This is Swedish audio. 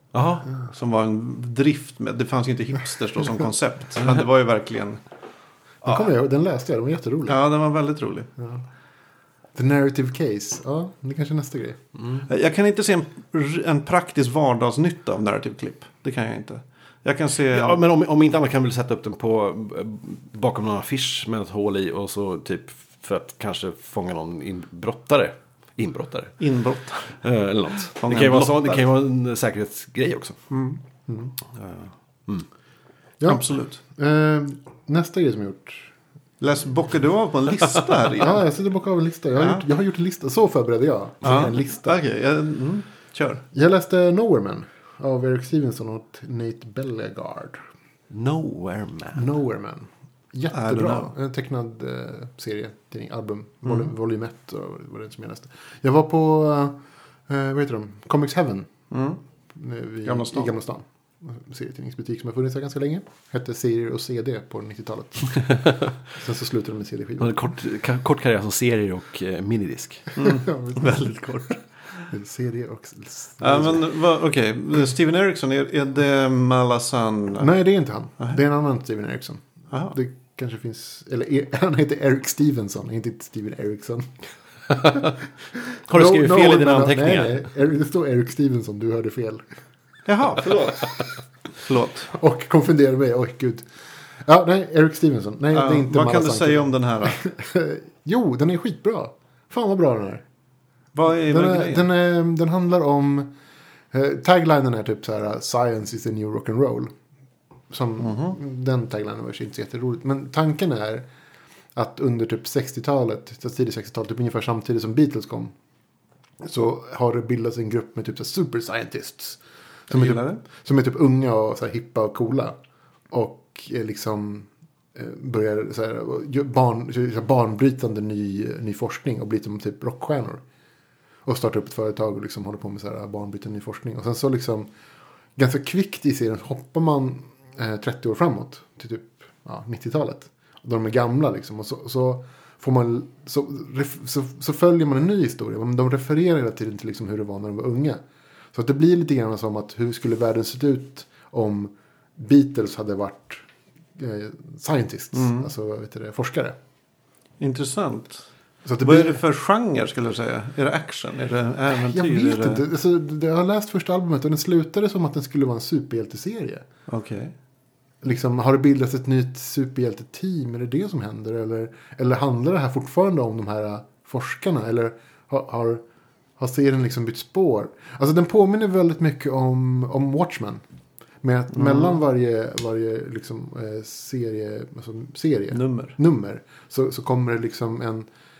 Jaha. Som var en drift med. Det fanns ju inte hipsters då som koncept. Men det var ju verkligen. Den, kommer jag, ihåg, den läste jag, den var jätterolig. Ja, den var väldigt rolig. The narrative case. Ja, det kanske är nästa grej. Jag kan inte se en, en praktisk vardagsnytta av narrative clip. Det kan jag inte. Jag kan se. Ja, men om, om inte annat kan vi väl sätta upp den på eh, bakom någon affisch med ett hål i och så typ för att kanske fånga någon inbrottare. Inbrottare. Inbrott. Eh, Eller något. Det Fånga kan, ju vara en så, det blottare. kan ju vara en eh, säkerhetsgrej också. Ja. Absolut. Eh, nästa grej som jag gjort. Läs, bockar du av på en lista här igen? Ja, jag sitter bakom av en lista. Jag har, gjort, jag har gjort en lista. Så förberedde jag. Ja. En lista. Okej, jag- mm, kör. Jag läste Nowhereman av Eric Stevenson och Nate Bellegarde. Nowhere man. Nowhereman. I don't Jättebra. know. En tecknad eh, serie, tidning, album, Mm. vol volym 1 och vad det är som jag läste. Jag var på, eh, vad heter de, Comics Heaven. Mm. Eh, vid- Gamla stan. I Gamla stan. En Serietidningsbutik som har funnits här ganska länge. Hette serier och CD på 90-talet. Sen så slutade de med Han hade CD-skivor. en kort, ka- kort karriär som serier och eh, minidisk. Mm. Väldigt kort. CD och... Ja, men vad- okej. Steven Eriksson, är, är det Malasan? Nej, det är inte han. Det är en annan Steven Erickson. Aha. Det kanske finns, eller er, han heter Eric Stevenson, inte Steven Erickson. Har du No- skrivit no fel i one- dina no- anteckningar? Nej, nej, Eric- det står Eric Stevenson, du hörde fel. Jaha, förlåt. förlåt. Och konfunderade mig, oj gud. Ja, nej, Eric Stevenson. Nej, det är Eh, inte vad kan du Malasanti. säga om den här? Jo, den är skitbra. Fan vad bra den är. Vad är Den, vad är är, grejen? den, är, den handlar om... Eh, taglinen är typ så här, Science is the new rock and roll. Som, Mhm. Den taglinen var ju inte så jätteroligt. Men tanken är att under typ 60-talet, så tidigt 60-tal, typ ungefär samtidigt som Beatles kom. Så har det bildats en grupp med typ så här, super scientists. Som är Jag typ, gillar det. som är typ unga och så här, hippa och coola. Och eh, liksom eh, börjar så här, och gör barn, så här, barnbrytande ny, ny forskning och blir som typ rockstjärnor. Och startar upp ett företag och liksom håller på med så här barnbyte, ny forskning. Och sen så liksom ganska kvickt i serien så hoppar man eh, 30 år framåt till typ ja, 90-talet. Och de är gamla liksom. Och så, så, får man, så, ref- så, så följer man en ny historia. Men de refererar hela tiden till liksom hur det var när de var unga. Så att det blir lite grann som att hur skulle världen sett ut om Beatles hade varit eh, scientists. Mm. Alltså vad heter det, forskare. Intressant. Så att Vad är det för genre skulle du säga? Är det action? Är det äventyr? Jag är vet det... inte. Alltså, det- jag har läst första albumet och den slutade som att den skulle vara en superhjälteserie. Okej. Liksom, har det bildats ett nytt superhjälteteam? Är det det som händer? Eller, eller handlar det här fortfarande om de här äh, forskarna? Eller har, har, har serien liksom bytt spår? Alltså den påminner väldigt mycket om, om Watchmen. Med att mellan varje, varje liksom, eh, serie, alltså, serie Nummer. nummer så, så kommer det liksom en,